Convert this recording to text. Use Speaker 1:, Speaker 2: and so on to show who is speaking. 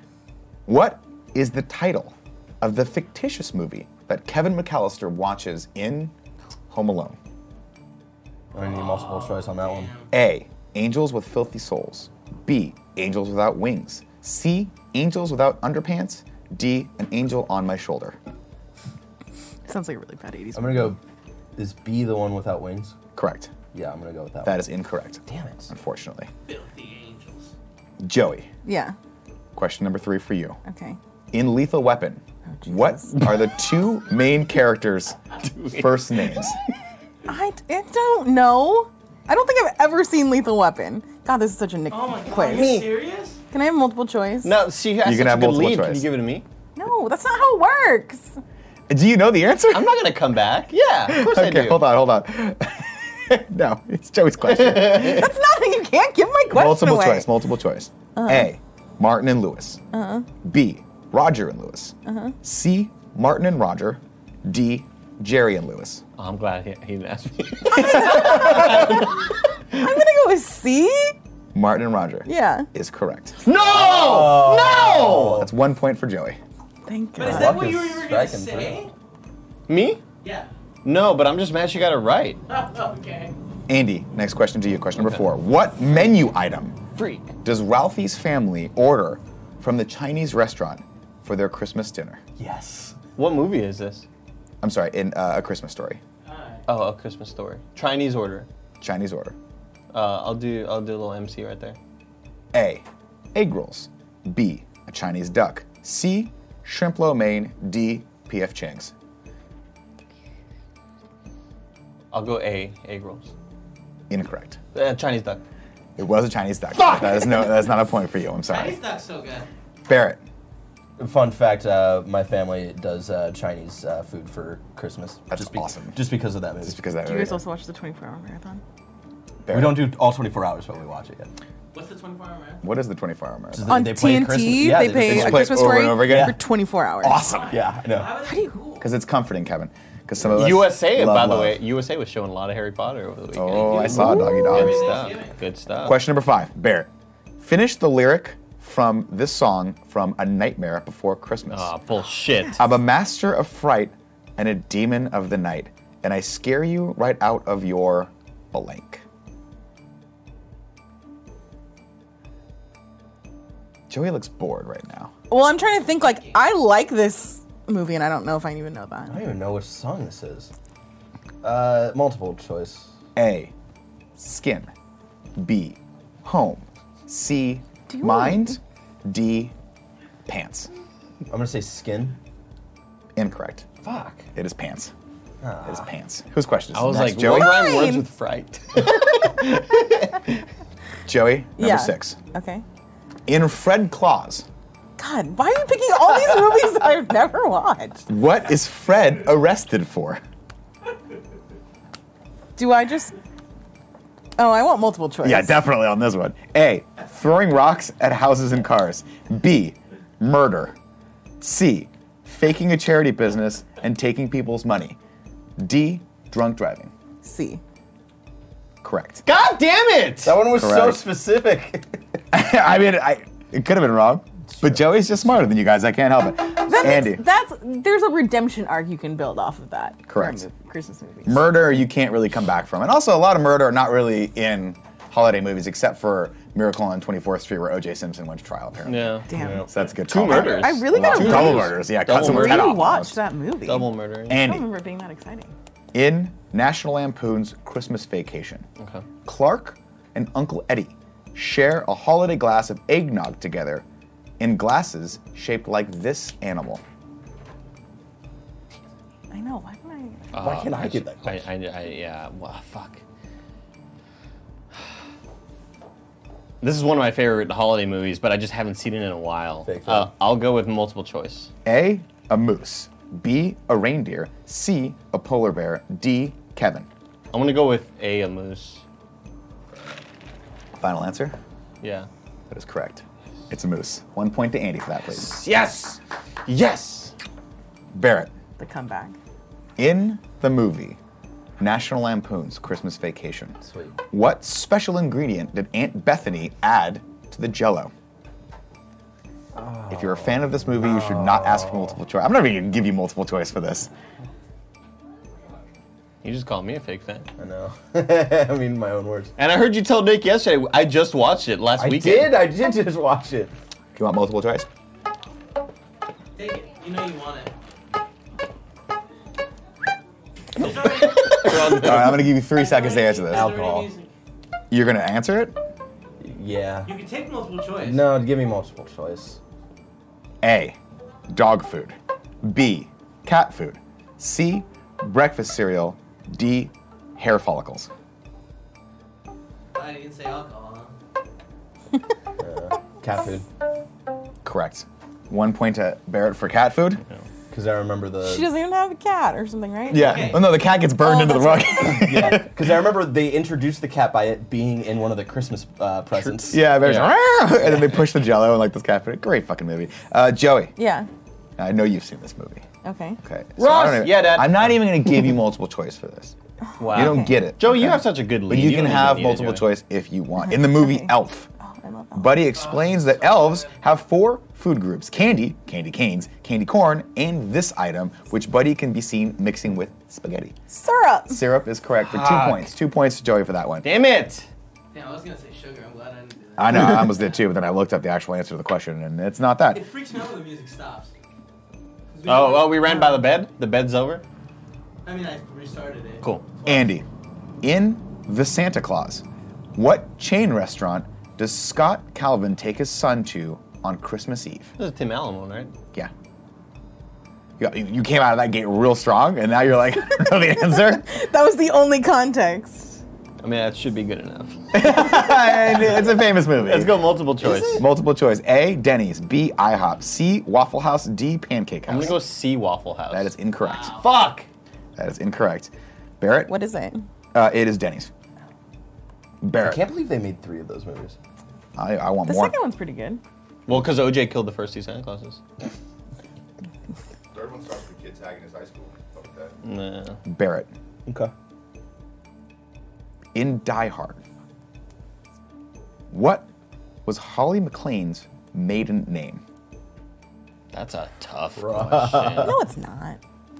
Speaker 1: What is the title of the fictitious movie that Kevin McAllister watches in Home Alone?
Speaker 2: I need multiple choice on that one.
Speaker 1: A. Angels with Filthy Souls. B. Angels Without Wings. C. Angels Without Underpants. D. An Angel on My Shoulder.
Speaker 3: Sounds like a really bad 80s.
Speaker 2: I'm gonna go. Is B the one without wings?
Speaker 1: Correct.
Speaker 2: Yeah, I'm gonna go with that.
Speaker 1: That
Speaker 2: one.
Speaker 1: is incorrect.
Speaker 2: Damn it.
Speaker 1: Unfortunately.
Speaker 4: Filthy angels.
Speaker 1: Joey,
Speaker 3: Yeah.
Speaker 1: question number three for you.
Speaker 3: Okay.
Speaker 1: in Lethal Weapon, what are the two main characters' first names?
Speaker 3: I, I don't know. I don't think I've ever seen Lethal Weapon. God, this is such a Nick
Speaker 4: Oh my god. Are
Speaker 3: quiz.
Speaker 4: you serious?
Speaker 3: Can I have multiple choice?
Speaker 5: No, she has
Speaker 1: You
Speaker 5: such
Speaker 1: can
Speaker 5: a
Speaker 1: have
Speaker 5: good
Speaker 1: multiple
Speaker 5: lead. Can
Speaker 1: choice.
Speaker 5: you give it to me?
Speaker 3: No, that's not how it works.
Speaker 1: Do you know the answer?
Speaker 5: I'm not gonna come back. Yeah, of course I do.
Speaker 1: okay, hold on, hold on. no, it's Joey's question.
Speaker 3: That's not. You can't give my question
Speaker 1: multiple
Speaker 3: away.
Speaker 1: choice, multiple choice. A. Martin and Lewis. B. Roger and Lewis. C. Martin and Roger. D. Jerry and Lewis.
Speaker 5: Oh, I'm glad he, he didn't ask me.
Speaker 3: I'm gonna go with C.
Speaker 1: Martin and Roger.
Speaker 3: Yeah.
Speaker 1: Is correct.
Speaker 5: no,
Speaker 1: Oh. That's one point for Joey.
Speaker 3: Thank
Speaker 4: But is
Speaker 3: God.
Speaker 4: that
Speaker 2: luck
Speaker 4: what
Speaker 2: is
Speaker 4: you were even gonna
Speaker 2: striking
Speaker 4: say?
Speaker 5: no. Me?
Speaker 4: Yeah.
Speaker 5: No, but I'm just mad she got it right.
Speaker 4: okay.
Speaker 1: Andy, next question to you. Question number four. What menu item
Speaker 5: Freak.
Speaker 1: does Ralphie's family order from the Chinese restaurant for their Christmas dinner?
Speaker 2: yes.
Speaker 5: What movie is this?
Speaker 1: I'm sorry, in uh, A Christmas Story,
Speaker 5: Oh, A Christmas Story. Chinese order.
Speaker 1: Chinese order.
Speaker 5: Uh, I'll do. I'll do a little MC right there.
Speaker 1: A. Egg rolls. B. A Chinese duck. C. Shrimp lo mein. D. P.F. Chang's.
Speaker 5: I'll go A. Egg rolls.
Speaker 1: Incorrect.
Speaker 5: Uh, Chinese duck.
Speaker 1: It was a Chinese duck. That is no. That's not a point for you. I'm
Speaker 4: That
Speaker 1: sorry.
Speaker 4: is not so good.
Speaker 1: Barrett.
Speaker 2: Fun fact: uh, My family does uh, Chinese uh, food for Christmas.
Speaker 1: That's
Speaker 2: just be-
Speaker 1: awesome.
Speaker 2: Just because of that movie.
Speaker 1: Just because that.
Speaker 3: Do you guys also watch the 24 hour marathon?
Speaker 2: we don't do all 24 hours, but we watch it. Yeah.
Speaker 4: What's the 24 hour marathon?
Speaker 1: What is the 24 hour marathon?
Speaker 3: On
Speaker 2: They play
Speaker 3: TNT,
Speaker 2: Christmas- yeah,
Speaker 3: they,
Speaker 2: they
Speaker 3: play
Speaker 2: just
Speaker 3: a
Speaker 1: play
Speaker 3: Christmas
Speaker 1: over
Speaker 3: story
Speaker 1: and over again?
Speaker 3: for 24 hours.
Speaker 1: Awesome.
Speaker 2: Yeah, I know.
Speaker 4: How do you cool?
Speaker 1: Because it's comforting, Kevin. Because some of us.
Speaker 5: USA,
Speaker 1: love
Speaker 5: by the
Speaker 1: love.
Speaker 5: way, USA was showing a lot of Harry Potter over the weekend.
Speaker 1: Oh, I saw Doggy Dog.
Speaker 5: Good
Speaker 4: Ooh.
Speaker 5: stuff. Good stuff.
Speaker 1: Question number five, Barrett. Finish the lyric from this song from A Nightmare Before Christmas.
Speaker 5: Ah, bullshit.
Speaker 1: I'm a master of fright and a demon of the night, and I scare you right out of your blank. Joey looks bored right now.
Speaker 3: Well, I'm trying to think. Like, I like this movie, and I don't know if I even know that.
Speaker 2: I don't even know which song this is. Uh, multiple choice.
Speaker 1: A. Skin. B. Home. C. Mind. D. Pants.
Speaker 2: I'm gonna say skin.
Speaker 1: Incorrect.
Speaker 2: Fuck.
Speaker 1: It is pants. It is pants. Whose question is
Speaker 5: I was
Speaker 1: next,
Speaker 5: like,
Speaker 1: Joey?
Speaker 5: what rhyme words with fright?
Speaker 1: Joey, number
Speaker 3: Yeah.
Speaker 1: six.
Speaker 3: Okay.
Speaker 1: In Fred Claus,
Speaker 3: God, why are you picking all these movies that I've never watched?
Speaker 1: what is Fred arrested for?
Speaker 3: Do I just? Oh, I want multiple choice.
Speaker 1: Yeah, definitely on this one. A. Throwing rocks at houses and cars. B. Murder. C. Faking a charity business and taking people's money. D. Drunk driving.
Speaker 3: C.
Speaker 1: Correct.
Speaker 5: God damn it!
Speaker 2: That one was so
Speaker 1: Correct.
Speaker 2: specific.
Speaker 1: I mean, I, it could have been wrong, but Joey's just smarter than you guys. I can't help it.
Speaker 3: That makes-
Speaker 1: Andy.
Speaker 3: that's there's a redemption arc you can build off of that. for
Speaker 1: Correct.
Speaker 3: mo- Christmas movies.
Speaker 1: murder you can't really come back from. And also, a lot of murder are not really in holiday movies, except for Miracle on 24th Street, where O.J. Simpson went to trial, apparently.
Speaker 5: Yeah.
Speaker 3: Damn.
Speaker 1: So that's a good
Speaker 5: Two
Speaker 1: call.
Speaker 5: murders.
Speaker 3: I really
Speaker 1: Wow.
Speaker 3: gotta
Speaker 1: Two
Speaker 3: re-
Speaker 1: double murders. Yeah, cut
Speaker 5: Double
Speaker 1: someone's head
Speaker 3: really
Speaker 1: off.
Speaker 3: watch
Speaker 1: almost.
Speaker 3: that movie.
Speaker 5: Double murder.
Speaker 3: I don't
Speaker 1: Andy,
Speaker 3: remember it being that exciting.
Speaker 1: in National Lampoon's Christmas Vacation,
Speaker 5: Okay.
Speaker 1: Clark and Uncle Eddie share a holiday glass of eggnog together in glasses shaped like this animal.
Speaker 3: I know. Why didn't I?
Speaker 2: Why can't I get that
Speaker 5: I,
Speaker 2: question?
Speaker 5: I, I, yeah, well, fuck. This is one of my favorite holiday movies, but I just haven't seen it in a while.
Speaker 2: Big fan.
Speaker 5: Uh, I'll go with multiple choice.
Speaker 1: A, a moose. B, a reindeer. C, a polar bear. D, Kevin.
Speaker 5: I'm gonna go with a, a moose.
Speaker 1: Final answer?
Speaker 5: Yeah.
Speaker 1: That is correct. It's a moose. One point to Andy for that, please.
Speaker 5: Yes! Yes!
Speaker 1: Barrett,
Speaker 3: The comeback.
Speaker 1: in the movie National Lampoon's Christmas Vacation,
Speaker 2: Sweet.
Speaker 1: what special ingredient did Aunt Bethany add to the jello? If you're a fan of this movie, you should not ask for multiple choice. I'm not even gonna give you multiple choice for this.
Speaker 5: You just called me a fake fan.
Speaker 2: I know. I mean, my own words.
Speaker 5: And I heard you tell Nick yesterday, I just watched it last
Speaker 2: I
Speaker 5: weekend.
Speaker 2: did. I did just watch it.
Speaker 1: Do you want multiple choice?
Speaker 4: Take it. You know you want it. There's already,
Speaker 1: All right, I'm gonna give you three seconds to answer
Speaker 4: there's
Speaker 1: this.
Speaker 4: already
Speaker 2: Alcohol.
Speaker 4: music.
Speaker 1: You're gonna answer it?
Speaker 2: Yeah.
Speaker 4: You can take multiple choice.
Speaker 2: No, give me multiple choice.
Speaker 1: A. Dog food. B. Cat food. C. Breakfast cereal. D. Hair follicles.
Speaker 4: I didn't say alcohol.
Speaker 2: Cat food.
Speaker 1: Correct. One point to Barrett for cat food.
Speaker 2: Because I remember
Speaker 3: She
Speaker 2: the.
Speaker 3: doesn't even have a cat or something, right?
Speaker 1: Yeah.
Speaker 4: Okay.
Speaker 1: Oh no, the cat gets burned
Speaker 3: Oh,
Speaker 1: into the rug.
Speaker 3: that's
Speaker 2: Because I remember they introduced the cat by it being in one of the Christmas uh, presents.
Speaker 1: yeah, Barrett's "Rah!" and then they push the jello and like this cat food. Great fucking movie. Uh, Joey,
Speaker 3: Yeah.
Speaker 1: I know you've seen this movie.
Speaker 3: Okay.
Speaker 1: Okay.
Speaker 5: Ross,
Speaker 1: I don't even-
Speaker 5: yeah, Dad.
Speaker 1: I'm not even gonna give you multiple choice for this.
Speaker 5: Wow.
Speaker 1: You don't get it.
Speaker 5: Joe, you
Speaker 1: okay?
Speaker 5: have such a good lead.
Speaker 1: But you, can
Speaker 5: don't even
Speaker 1: have
Speaker 5: need it,
Speaker 1: multiple
Speaker 5: Joey.
Speaker 1: choice if you want. In the movie
Speaker 3: Okay.
Speaker 1: Elf,
Speaker 3: Oh, I love that.
Speaker 1: Buddy explains that elves have four food groups candy, candy canes, candy corn, and this item, which Buddy can be seen mixing with spaghetti.
Speaker 3: Syrup.
Speaker 1: Syrup is correct for two
Speaker 5: Fuck.
Speaker 1: points. Two points to Joey for that one.
Speaker 5: Damn it!
Speaker 4: Damn, I was gonna say sugar. I'm glad I didn't do that.
Speaker 1: I know, I almost did too, but then I looked up the actual answer to the question, and it's not that.
Speaker 4: It freaks me out when the music stops. 'Cause we-
Speaker 5: Oh, oh, we ran by the bed? The bed's over?
Speaker 4: I mean, I restarted it.
Speaker 5: Cool.
Speaker 1: Andy, in The Santa Claus, what chain restaurant does Scott Calvin take his son to on Christmas Eve?
Speaker 5: This is Tim Allen one, right?
Speaker 1: Yeah. You, you came out of that gate real strong, and now you're like, I don't know the answer.
Speaker 3: That was the only context.
Speaker 5: I mean, that should be good enough.
Speaker 1: and it's a famous movie.
Speaker 5: Let's go multiple choice.
Speaker 1: Multiple choice. A. Denny's. B. IHOP. C. Waffle House. D. Pancake House.
Speaker 5: I'm gonna go see Waffle House.
Speaker 1: That is incorrect.
Speaker 5: fuck.
Speaker 1: That is incorrect. Barrett.
Speaker 3: What is it?
Speaker 1: Uh, it is Denny's.
Speaker 2: I
Speaker 1: Barrett.
Speaker 2: can't believe they made three of those movies.
Speaker 1: I, I want
Speaker 3: The
Speaker 1: more.
Speaker 3: second one's pretty good.
Speaker 5: Well, because OJ killed the first two Santa Clauses.
Speaker 6: Third one starts with a kid tagging his high school. Fuck that.
Speaker 1: Mm.
Speaker 5: Nah.
Speaker 1: Barrett.
Speaker 2: Okay.
Speaker 1: In Die Hard. What was Holly McLean's maiden name?
Speaker 5: That's a tough question.
Speaker 3: No, it's not.